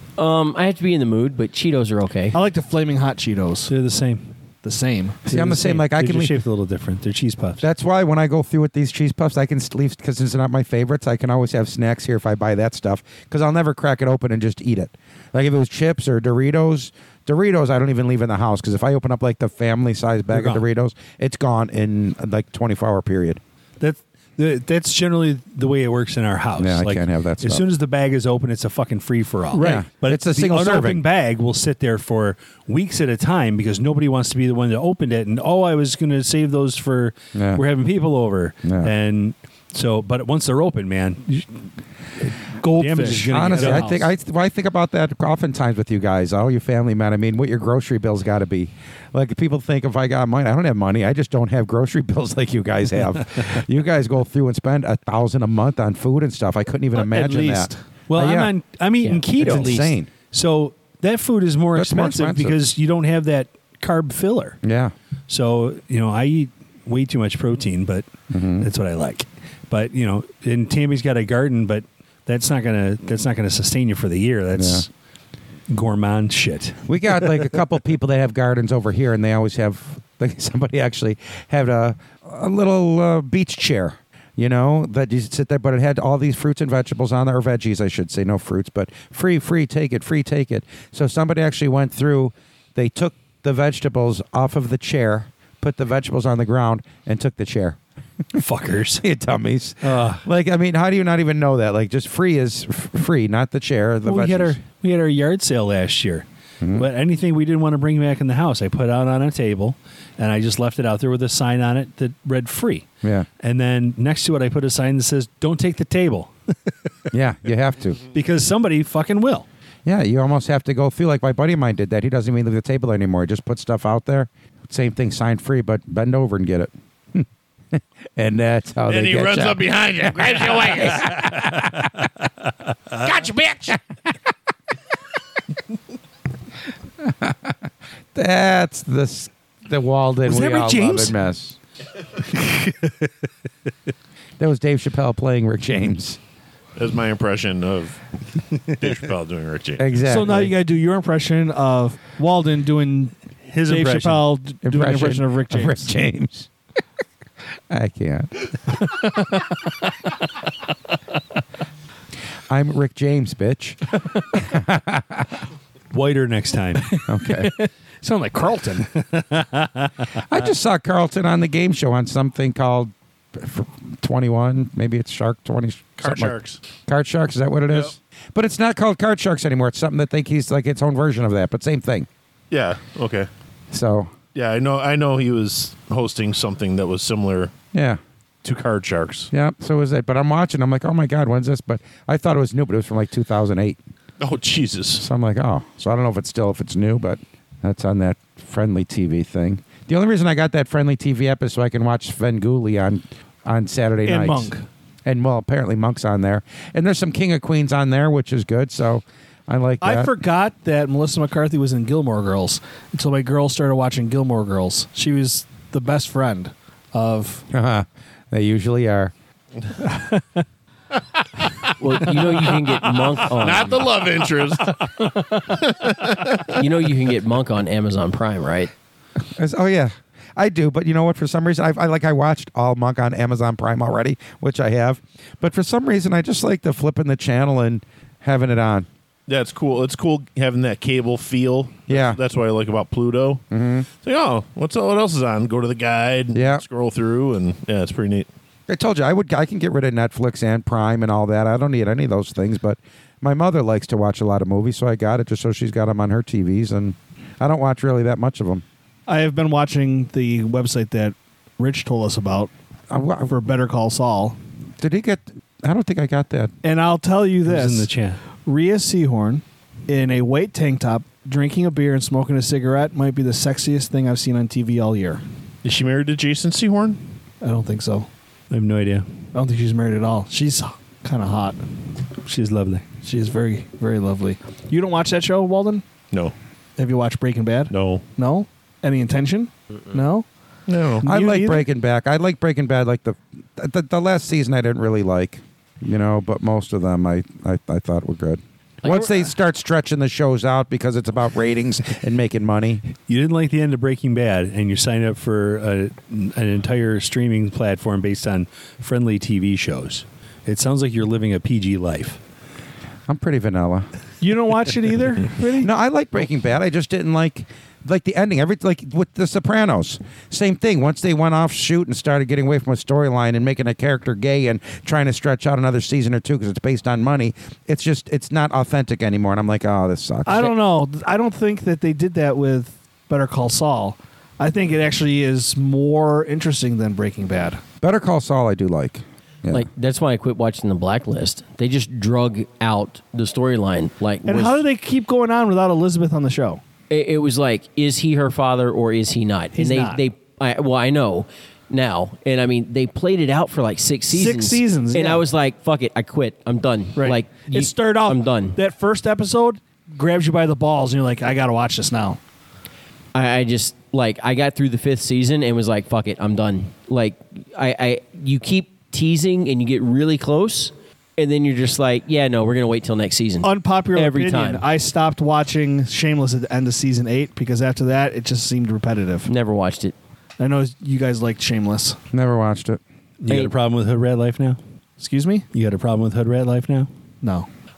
um, I have to be in the mood, but Cheetos are okay. I like the flaming hot Cheetos. They're the same. The same. See, I'm the same. Like, I They're can just leave. shaped a little different. They're cheese puffs. That's why when I go through with these cheese puffs, I can s- leave because it's not my favorites. I can always have snacks here if I buy that stuff because I'll never crack it open and just eat it. Like if it was chips or Doritos, Doritos I don't even leave in the house because if I open up like the family size bag They're of gone. Doritos, it's gone in like 24 hour period. That that- that's generally the way it works in our house. Yeah, I can't have that As stuff. soon as the bag is open, it's a fucking free for all. Right. Yeah. But It's it's a a single unopened serving. bag will sit there for weeks at a time because nobody wants to be the one that opened it. And oh, I was going to save those for Yeah. we're having people over. Yeah. And so, but once they're open, man, you- damage is Goldfish. going to Honestly, get I out. think I, well, I think about that oftentimes with you guys. All your family, man. I mean, what your grocery bills got to be? Like people think if I got money, I don't have money. I just don't have grocery bills like you guys have. you guys go through and spend a thousand a month on food and stuff. I couldn't even At imagine least. that. Well, Uh, yeah. I'm on. I'm eating Yeah. keto. It's insane. So that food is more That's more expensive, expensive. because you don't have that carb filler. yeah. So you know, I eat way too much protein, but Mm-hmm. that's what I like. But you know, and Tammy's got a garden, but that's not gonna that's not gonna sustain you for the year. That's gourmand shit. We got like a couple people that have gardens over here, and they always have like somebody actually had a a little uh, beach chair, you know, that you sit there, but it had all these fruits and vegetables on there, or veggies, I should say, no fruits, but free, free, take it, free, take it. So somebody actually went through, they took the vegetables off of the chair, put the vegetables on the ground, and took the chair. Fuckers. You dummies. Uh, Like, I mean, how do you not even know that? Like, just free is f- free, not the chair. The Well, we had veggies. Mm-hmm. our we had our yard sale last year. But anything we didn't want to bring back in the house, I put out on a table, and I just left it out there with a sign on it that read "free." Yeah. And then next to it, I put a sign that says "Don't take the table," yeah, you have to. because somebody fucking will. Yeah, you almost have to go through like my buddy of mine did that. He doesn't even leave the table anymore. He just puts stuff out there. Same thing, sign free, but bend over and get it. and that's how Then they he get runs ya. up behind you, grabs you away. Gotcha, bitch. That's the s- the Walden Was we that Rick all love James? and mess. that was Dave Chappelle playing Rick James. That's my impression of Dave Chappelle doing Rick James. Exactly. So now you got to do your impression of Walden doing his Dave impression. Chappelle d- doing an impression of Rick James. James. I can't. I'm Rick James, bitch. Whiter next time. Okay. Sound like Carlton. I just saw Carlton on the game show on something called Twenty One. Maybe it's Shark Twenty. Car something like- sharks. Card Sharks. Is that what it is? But it's not called Card Sharks anymore. It's something that they he's like its own version of that. But same thing. Yeah. Okay. So Yeah, I know. I know he was hosting something that was similar yeah, to Card Sharks. yeah. So is that? But I'm watching. I'm like, oh my god, when's this? But I thought it was new, but it was from like 2008. Oh Jesus! So I'm like, oh. So I don't know if it's still if it's new, but that's on that friendly TV thing. The only reason I got that friendly TV app is so I can watch Sven Gulli on on Saturday And nights. Monk. And well, apparently Monk's on there, and there's some King of Queens on there, which is good. So I like. That. I forgot that Melissa McCarthy was in Gilmore Girls until my girl started watching Gilmore Girls. She was the best friend of Uh-huh. They usually are. Well, you know you can get Monk on. Not the love interest. you know you can get Monk on Amazon Prime, right? It's- oh yeah, I do. But you know what? For some reason, I've, I like I watched All Monk on Amazon Prime already, which I have. But for some reason, I just like the flipping the channel and having it on. That's cool. It's cool having that cable feel. Yeah. That's, that's what I like about Pluto. Mm-hmm. It's like, oh, what's what else is on? Go to the guide. and Yeah. Scroll through, and yeah, it's pretty neat. I told you I would. I can get rid of Netflix and Prime and all that. I don't need any of those things. But my mother likes to watch a lot of movies, so I got it just so she's got them on her TVs, and I don't watch really that much of them. I have been watching the website that Rich told us about I, I- for Better Call Saul, did he get? I don't think I got that. and I'll tell you It this: was in the chat. Rhea Seahorn in a white tank top, drinking a beer and smoking a cigarette might be the sexiest thing I've seen on TV all year. Is she married to Jason Seahorn? I don't think so. I have no idea. I don't think she's married at all. She's kind of hot. She's lovely. She is very, very lovely. You don't watch that show, Walden? No. Have you watched Breaking Bad? No. No? Any intention? No? No. I You like either? Breaking Back. I like Breaking Bad. Like the, the the last season, I didn't really like, you know. But most of them, I I, I thought were good. Once they start stretching the shows out because it's about ratings and making money, You didn't like the end of Breaking Bad, and you signed up for a, an entire streaming platform based on friendly TV shows. It sounds like you're living a PG life. I'm pretty vanilla. You don't watch it either? Really? No, I like Breaking Bad. I just didn't like like the ending. Every like with The Sopranos, same thing. Once they went off shoot and started getting away from a storyline and making a character gay and trying to stretch out another season or two because it's based on money, it's just it's not authentic anymore. And I'm like, oh, this sucks. I don't know. I don't think that they did that with Better Call Saul. I think it actually is more interesting than Breaking Bad. Better Call Saul, I do like. Yeah. Like that's why I quit watching the Blacklist. They just drug out the storyline. Like, And was- how do they keep going on without Elizabeth on the show? it, it was like, is he her father or is he not? He's and they, not. they, I, well, I know now, and I mean, they played it out for like six Six seasons. seasons, and yeah. I was like, fuck it, I quit. I'm done. Like, you- it started off. I'm done. That first episode grabs you by the balls, and you're like, I got to watch this now. I, I just like I got through the fifth season and was like, fuck it, I'm done. Like I, I you keep teasing and you get really close, and then you're just like, yeah, no, we're gonna wait till next season. Unpopular every opinion, time. I stopped watching Shameless at the end of season eight because after that, it just seemed repetitive. Never watched it. I know you guys liked Shameless. Never watched it. You got a problem with hood rat life now? Excuse me? You got a problem with hood rat life now? No.